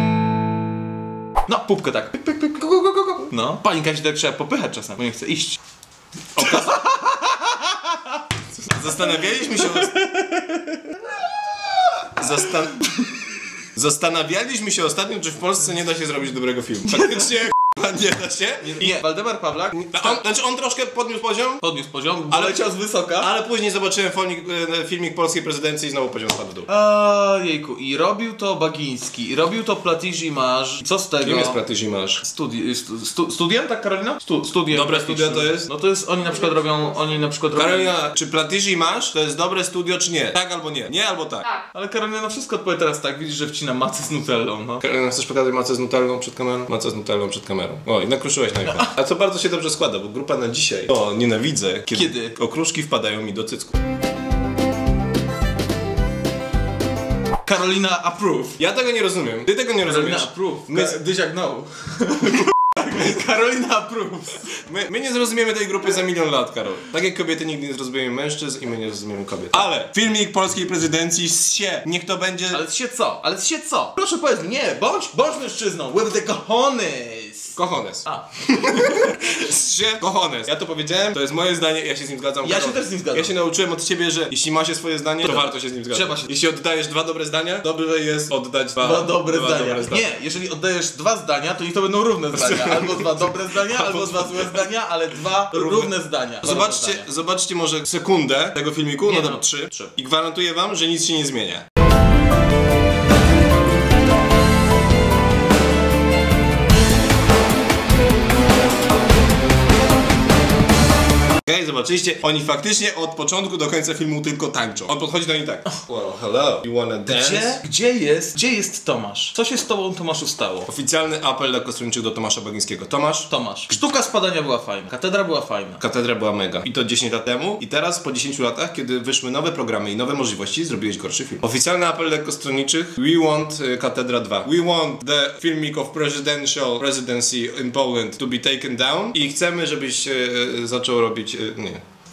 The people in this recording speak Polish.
No, pupkę tak. Pyk, pyk, pyk, go, go, go, go. No, pani Kasi tak trzeba popychać czasem, bo nie chce iść. Zastanawialiśmy się. Zastan... Zastanawialiśmy się ostatnio, czy w Polsce nie da się zrobić dobrego filmu. Faktycznie nie da się. Nie, Waldemar Pawlak On, znaczy on troszkę podniósł poziom, podniósł poziom, Ale- ale z wysoka. ale później zobaczyłem filmik, e, filmik polskiej prezydencji i znowu poziom spadł w dół. Ojejku, i robił to Bagiński, i robił to Platiży Marz. Co z tego? Kim jest Pratyzi masz? Studi stu, stu, studiem, tak Karolina? Stu, studiem. Dobre studia to jest? No to jest, oni na przykład robią, oni na przykład robią... Karolina, czy Platyzi masz? To jest dobre studio, czy nie? Tak albo nie? Nie albo tak. Tak. Ale Karolina na wszystko odpowie teraz tak, widzisz, że wcina macę z nutellą, no. Karolina, chcesz pokazać macę z nutellą przed kamerą? Macę z nutellą przed kamerą. O, i nakruszyłeś na ekran. A to bardzo się dobrze składa, bo grupa na dzisiaj. O, nienawidzę, kiedy, Kiedy? okruszki wpadają mi do cycku. Karolina approve. Ja tego nie rozumiem. Ty tego nie Karolina rozumiesz. approve. My-. Dyziak no. Karolina approve. My, my nie zrozumiemy tej grupy za milion lat, Karol. Tak jak kobiety nigdy nie zrozumiemy mężczyzn i my nie zrozumiemy kobiet. Ale filmik polskiej prezydencji się. Niech to będzie... Ale się co? Ale się co? Proszę powiedz nie, bądź, bądź mężczyzną, with the cojones. Cojones. A, się cojones. Ja to powiedziałem, to jest moje zdanie, ja się z nim zgadzam. Ja Karol. się też z nim zgadzam. Ja się nauczyłem od ciebie, że jeśli ma się swoje zdanie, to warto się z nim zgadzać. Trzeba się- Jeśli oddajesz dwa dobre zdania, dobre jest oddać dwa, dwa dobre zdania. dobre zdania. Nie, jeżeli oddajesz dwa zdania, to niech to będą równe zdania. Albo dwa dobre zdania, albo dwa złe zdania, ale dwa równe zdania. Dwa Zobaczcie, równe zdania. zobaczcie może sekundę tego filmiku, no Nie to no, trzy. trzy. I gwarantuję wam, że nic się nie zmienia. Okej, zobaczyliście, oni faktycznie od początku do końca filmu tylko tańczą. On podchodzi do nich tak. Well, hello, you wanna dance? Gdzie, gdzie jest, gdzie jest Tomasz? Co się z tobą, Tomaszu, stało? Oficjalny apel dla Kostruńczyk do Tomasza Bagińskiego. Tomasz, Tomasz. Sztuka spadania była fajna, katedra była fajna. katedra była mega. I to 10 lat temu. I teraz, po 10 latach, kiedy wyszły nowe programy i nowe możliwości, zrobiłeś gorszy film. Oficjalny apel lekkostronniczych. We want y, Katedra 2. We want the filmik of presidential presidency in Poland to be taken down. I chcemy, żebyś y, y, zaczął robić... Y, nie.